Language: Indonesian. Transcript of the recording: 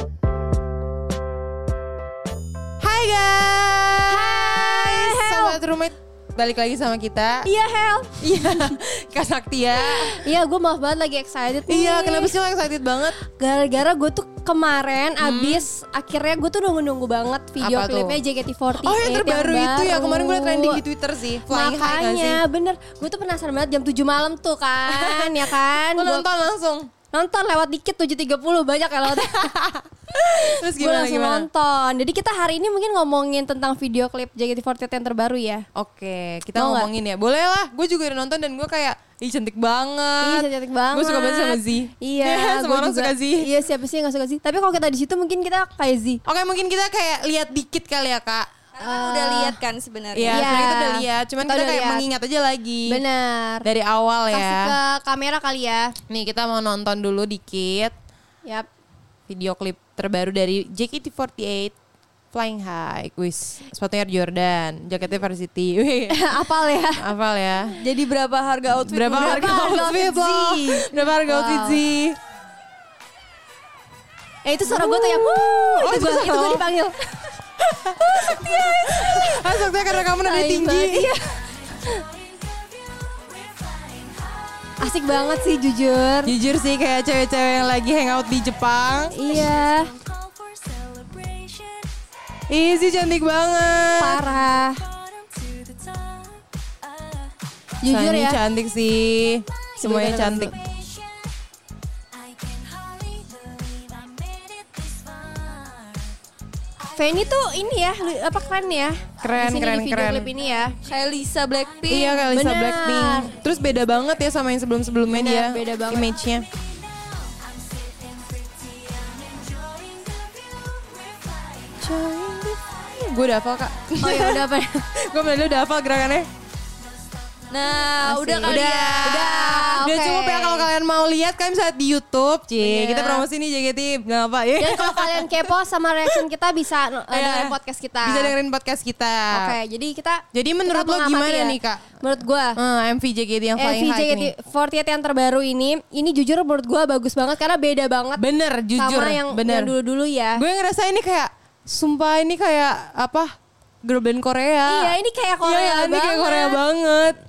Hai guys, Hai, Hel. sobat rumit balik lagi sama kita. Iya Hel. Iya, Kak Saktia. Iya gue maaf banget lagi excited nih. Iya, kenapa sih lo excited banget? Gara-gara gue tuh kemarin abis akhirnya gue tuh nunggu-nunggu banget video Apa tuh? klipnya JKT48 Oh yang terbaru itu ya baru. kemarin gue liat trending di Twitter sih. Flying high gak sih? Makanya bener Gue tuh penasaran banget jam 7 malam tuh kan Ya kan Lo Gua- nonton langsung. Nonton lewat dikit 7.30 banyak ya lewat Terus Gue gimana langsung gimana? nonton Jadi kita hari ini mungkin ngomongin tentang video klip JKT48 yang terbaru ya Oke, kita Mau nggak? ngomongin ya. Boleh lah, gue juga udah nonton dan gue kayak, ih cantik banget. Iya cantik banget. Gue Eh, suka banget sama Z. Iya. semua gua orang juga. suka Z. Iya siapa sih yang gak suka Z? Tapi kalau kita di situ mungkin kita kayak Z. Oke, mungkin kita kayak lihat dikit kali ya kak. Karena kan udah lihat kan sebenarnya. Iya, Eh, Iya. sebenarnya kita udah lihat. Cuman Kita kita, udah kayak lihat. mengingat aja lagi. Benar. Dari awal ya. Kasih ke kamera kali ya. Nih kita mau nonton dulu dikit Yap. video klip terbaru dari JKT48 Flying High. Wis, sepatunya Air Jordan, jaketnya Varsity. Wih, Apal ya. hafal ya. Jadi berapa harga outfit? Berapa Berapa harga harga outfit outfit lo? Z? Berapa harga Wow. outfit Z? Eh itu suara gue tuh yang wuh. Oh, Itu itu gue suara itu gue lo. dipanggil. Ah, maksudnya karena kamu nada Tai tinggi. banget. Iya. Asik banget sih jujur. Jujur sih kayak cewek-cewek yang lagi hangout di Jepang. Iya. Ih, sih cantik banget. Parah. Jujur Sunny ya. cantik sih. Semuanya Sebentar, cantik. Fanny tuh ini ya, lu- apa keren ya? Keren, Di sini keren, di video keren. klip ini ya. Kayak Lisa Blackpink. Iya kayak Lisa Benar. Blackpink. Terus beda banget ya sama yang sebelum-sebelumnya Benar, dia beda banget. image-nya. Gue udah hafal kak Oh ya udah apa? Gue bener udah hafal gerakannya Nah, Asik. udah Udah kali ya. Udah Oke. cukup ya kalau kalian mau lihat Kalian bisa lihat di Youtube Cie. Benar. Kita promosi nih JKT Gak apa ya Dan kalau kalian kepo sama reaction kita bisa uh, Iya. dengerin podcast kita. Bisa dengerin podcast kita Oke, jadi kita Jadi menurut kita lo mengamati gimana ya. nih kak? Menurut gua Eh, MV JKT yang paling MV hype nih JKT48 yang terbaru ini, ini jujur menurut gua bagus banget karena beda banget Bener jujur sama yang Bener yang dulu-dulu ya. Gue ngerasa ini kayak Sumpah ini kayak Apa Girl band Korea Iya, ini kayak Korea Iya, ini kayak banget. Korea banget